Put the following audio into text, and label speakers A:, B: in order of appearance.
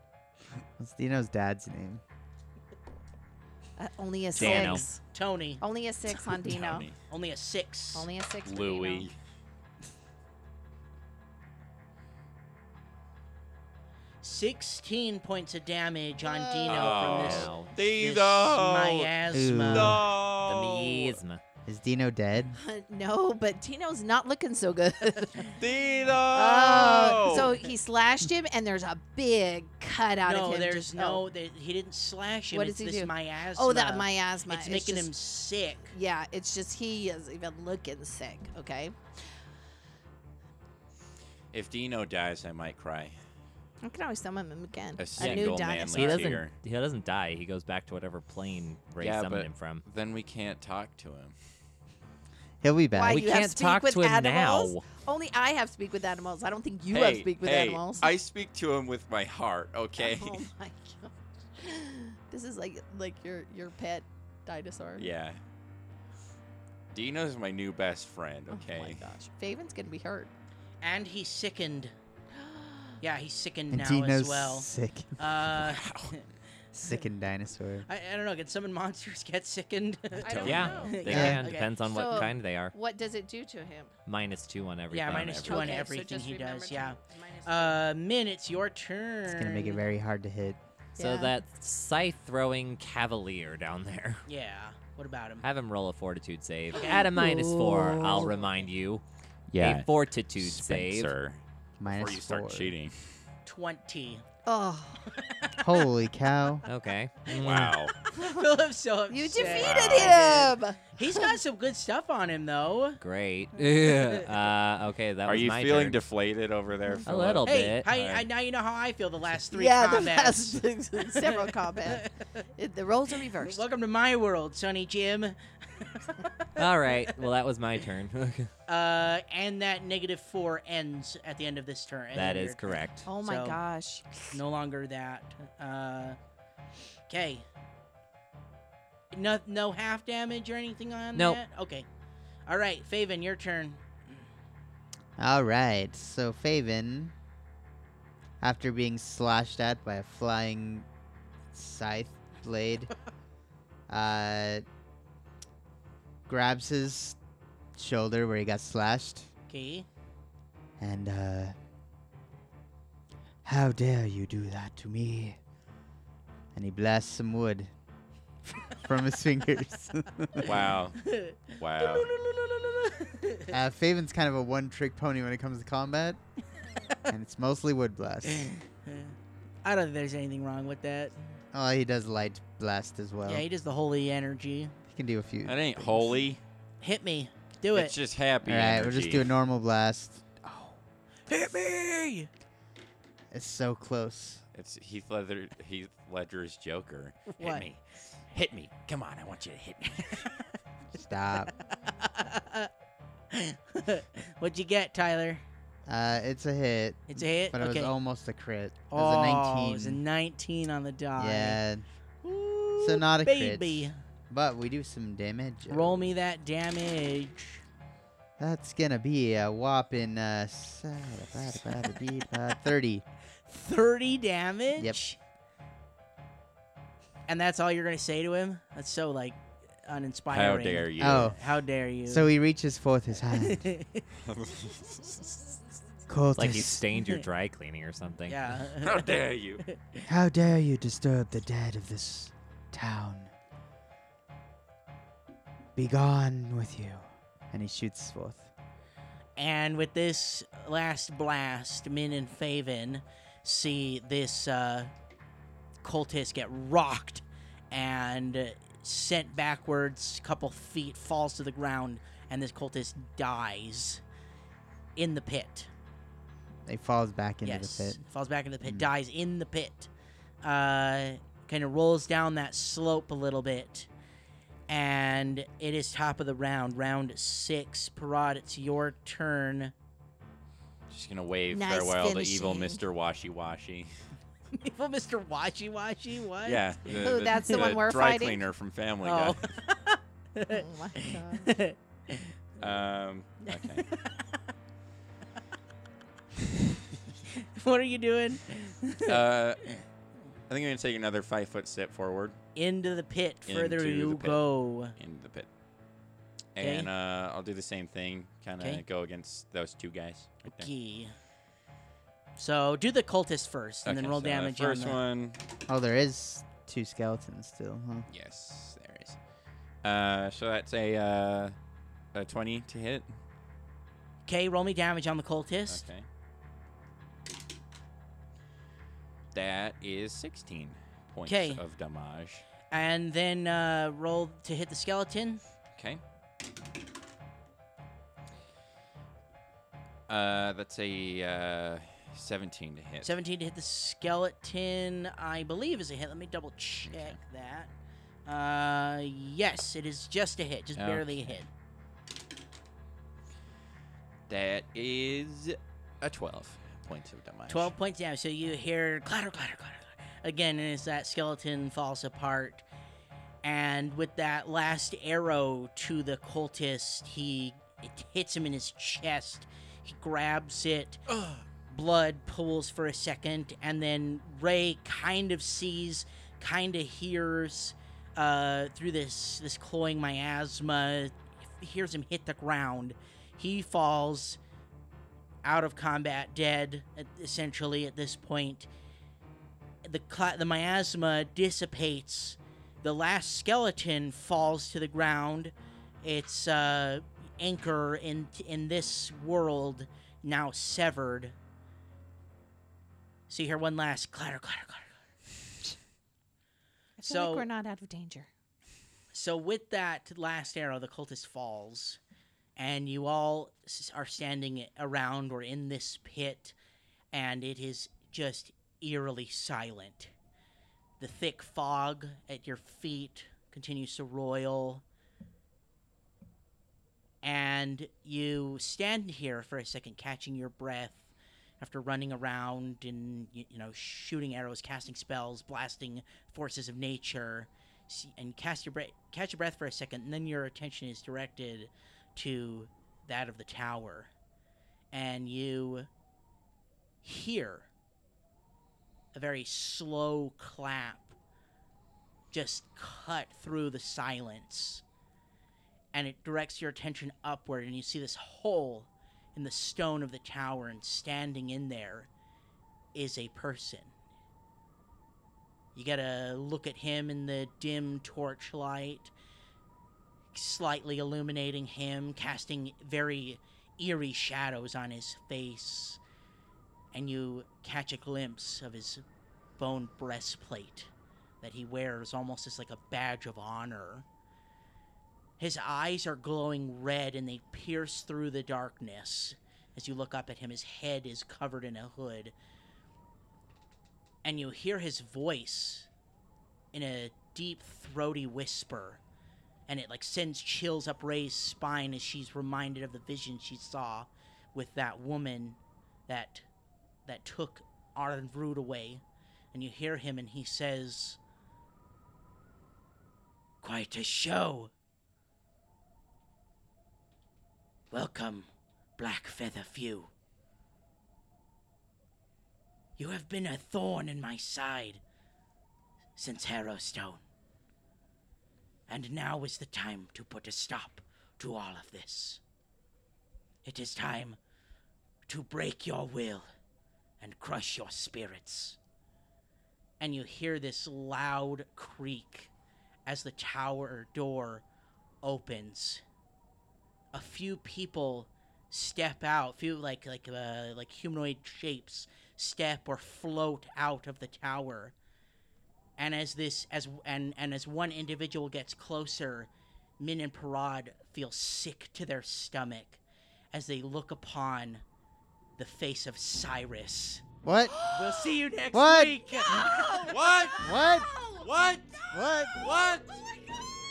A: What's Dino's dad's name?
B: Uh, only a
C: Dano.
B: six.
D: Tony,
B: Only a six on Dino.
E: Tommy,
D: only a six.
B: Oh. Only a six. for Dino.
E: Louis.
D: Sixteen points of damage on
B: Whoa.
D: Dino from this,
E: Oh,
D: this
E: Dino.
D: miasma.
A: Ooh.
C: the
E: No.
C: miasma.
A: Is Dino dead?
B: no, but Dino's not looking so good.
E: Dino.
B: Uh, Oh, so he slashed him, and there's a big cut out
D: Oh! no,
B: of him.
D: there's
B: just-
D: no.
B: oh.
D: there- he didn't slash him.
B: What
D: it's
B: does he
D: this
B: do?
D: miasma.
B: Oh, that miasma.
D: It's making
B: just-
D: him sick.
B: Yeah, it's just he is even looking sick. Okay.
E: If Dino dies, I might cry.
B: I can always summon him again. a
E: A
B: new
E: single
B: dinosaur.
E: manly
C: He doesn't.
E: tear.
C: He doesn't die. He goes back to whatever plane Ray
E: Yeah,
C: summoned
E: but-
C: him from.
E: Then we can't talk to him.
A: He'll be
B: Why
A: back.
C: we
B: you have
C: can't
B: speak
C: talk
B: with
C: to him
B: animals?
C: now.
B: Only I have speak with animals. I don't think you
E: hey,
B: have speak with
E: hey,
B: animals.
E: I speak to him with my heart, okay?
B: Oh my gosh. This is like like your your pet dinosaur.
E: yeah. Dino's my new best friend, okay?
B: Oh my gosh. Faven's gonna be hurt.
D: And he's sickened. Yeah, he's sickened
A: and
D: now
A: Dino's
D: as well.
A: sick,
D: Uh,
A: sickened dinosaur.
D: I, I don't know. Can summon monsters get sickened?
B: I don't
C: yeah,
B: know.
C: they
A: Yeah.
C: can.
D: Okay.
C: Depends on what
B: So-
C: kind they are.
B: What does it do to him?
C: Minus two on everything.
D: yeah, minus two on
B: Okay, so
D: everything
B: just
D: he
B: remember
D: does.
B: to
D: Yeah.
B: minus
D: Uh, Min, it's your turn.
A: It's gonna make it very hard to hit.
C: So
B: Yeah.
C: that scythe throwing cavalier down there.
D: Yeah. What about him?
C: Have him roll a fortitude save. At a minus four, I'll
B: Ooh.
C: remind you.
E: Yeah.
C: A fortitude save.
E: Spencer,
A: Minus
E: before you start
A: four.
E: cheating.
D: Twenty.
B: Oh,
A: Holy cow!
C: Okay. Mm.
F: Mm.
E: Wow.
D: Philip Phillips.
B: You
D: said-
B: defeated
D: I did.
B: him.
D: He's got some good stuff on him, though.
F: Great. uh,
C: okay, that
E: Are
C: was
E: you
C: my
E: feeling
C: turn.
E: deflated over there?
C: a
E: Philip?
C: little
D: Hey,
C: bit.
D: how, I, now you know how I feel the last three
B: yeah,
D: comments.
B: the last several comments. It- the roles are reversed.
D: Welcome to my world, Sonny Jim.
C: All right. Well, that was my turn.
D: Uh, and that negative four ends at the end of this turn.
C: that is correct.
B: oh my
D: So-
B: gosh.
D: No longer that. Uh, okay. No, no half damage or anything on
C: Nope.
D: that. Okay. All right, Faven, your turn.
A: All right, so Faven, after being slashed at by a flying scythe blade, uh, grabs his shoulder where he got slashed
D: Okay.
A: and, uh, how dare you do that to me? And he blasts some wood from his fingers.
E: Wow. Wow.
A: Uh, Faven's kind of a one trick pony when it comes to combat, and it's mostly wood blasts.
D: I don't think there's anything wrong with that.
A: Oh, he does light blast as well.
D: Yeah, he
A: he,
D: does the holy energy.
A: can do a few.
E: That ain't holy.
D: Hit me. Do
E: It's
D: it.
E: just happy.
A: All right, we'll
E: energy.
A: just do a normal blast. Oh.
D: Hit me.
A: It's so close.
E: It's Heath Ledger. Heath Ledger's Joker.
D: What?
E: Hit me. Hit me. Come on, I want you to hit me.
A: Stop.
D: What'd you get, Tyler?
A: uh, it's a hit,
D: It's a hit.
A: but it
D: okay.
A: was almost a crit. It
D: oh,
A: was a
D: It was a
A: 19.
D: 19 on the die.
A: yeah,
D: Ooh,
A: so not a crit.
D: baby.
A: but we do some damage.
D: Roll me that damage.
A: That's gonna be a whopping uh, sa- ba- ba- ba- dee- ba- 30.
D: 30 damage? And that's all you're going to say to him? That's so, like, uninspiring.
E: How dare you?
A: Oh,
D: How dare you?
A: so he reaches forth his hand. Cultist,
C: Like you stained your dry cleaning or something.
D: yeah.
E: How dare you?
A: how dare you disturb the dead of this town? Begone with you. And he shoots forth.
D: And with this last blast, Min and Faven see this uh, cultist get rocked and sent backwards a couple feet, falls to the ground, and this cultist dies in the pit.
A: He falls back into
D: yes,
A: the pit.
D: falls back into the pit,
A: Mm.
D: dies in the pit. Uh, kind of rolls down that slope a little bit, and it is top of the round, round six. Parad, it's your turn.
E: Just gonna wave
B: Nice
E: farewell to evil
B: finishing.
E: Mr. Washy Washy.
D: Evil Mr. Washy Washy, what?
E: Yeah.
B: Oh, that's the one we're
E: dry
B: fighting?
E: cleaner from Family
D: Oh.
E: uh,
B: Oh my god.
E: Guy. Um. Okay.
D: what are you doing?
E: Uh, I think I'm gonna take another five foot step forward
D: Into the pit, further
E: Into the
D: you
E: pit.
D: go.
E: into the pit,
D: 'Kay.
E: and uh, I'll do the same thing. Kind of
D: 'Kay.
E: go against those two guys. Right there.
D: Okay. So do the cultist first, and
E: Okay,
D: then roll
E: so
D: damage
E: The first
D: on the
E: one.
A: Oh, there is two skeletons still, huh?
E: Yes, there it is. Uh, so that's a uh, a twenty to hit.
D: Okay, roll me damage on the cultist.
E: Okay. That is sixteen points
D: 'Kay.
E: of damage.
D: And then uh, roll to hit the skeleton.
E: Okay. Uh, that's a uh, seventeen to hit.
D: 17 to hit the skeleton, I believe, is a hit. Let me double check
E: Okay.
D: that. Uh, yes, it is just a hit, just barely a
E: Okay.
D: hit.
E: That is a 12 points of damage.
D: 12 points down. So you hear clatter, clatter, clatter, clatter. Again, and as that skeleton falls apart. And with that last arrow to the cultist, he it hits him in his chest. He grabs it. Blood pools for a second, and then Ray kind of sees, kind of hears uh, through this this cloying miasma. Hears him hit the ground. He falls out of combat, dead e- essentially at this point. The cla the miasma dissipates. The last skeleton falls to the ground. Its uh, anchor in in this world now severed. So you hear one last clatter, clatter, clatter.
B: I feel
D: So-
B: like we're not out of danger.
D: So with that last arrow, the cultist falls, and you all s- are standing around or in this pit, and it is just eerily silent. The thick fog at your feet continues to roil, and you stand here for a second, catching your breath after running around and y- you know shooting arrows, casting spells, blasting forces of nature s- and cast your breath, catch your breath for a second, and then your attention is directed to that of the tower, and you hear a very slow clap just cut through the silence, and it directs your attention upward, and you see this hole in the stone of the tower, and standing in there is a person. You gotta look at him in the dim torchlight, slightly illuminating him, casting very eerie shadows on his face, and you catch a glimpse of his bone breastplate that he wears almost as like a badge of honor. His eyes are glowing red and they pierce through the darkness. As you look up at him, his head is covered in a hood, and you hear his voice in a deep throaty whisper and it like sends chills up ray's spine as she's reminded of the vision she saw with that woman that that took Arden Root away and you hear him and he says quite a show welcome black feather few you have been a thorn in my side since Harrowstone. And now is the time to put a stop to all of this. It is time to break your will and crush your spirits. And you hear this loud creak as the tower door opens. A few people step out, few like like uh, like humanoid shapes step or float out of the tower. And as this as and and as one individual gets closer, Min and Parad feel sick to their stomach as they look upon the face of Cyrus.
A: What?
D: We'll see you next
A: What?
D: week.
E: What?
A: What?
E: What?
A: What?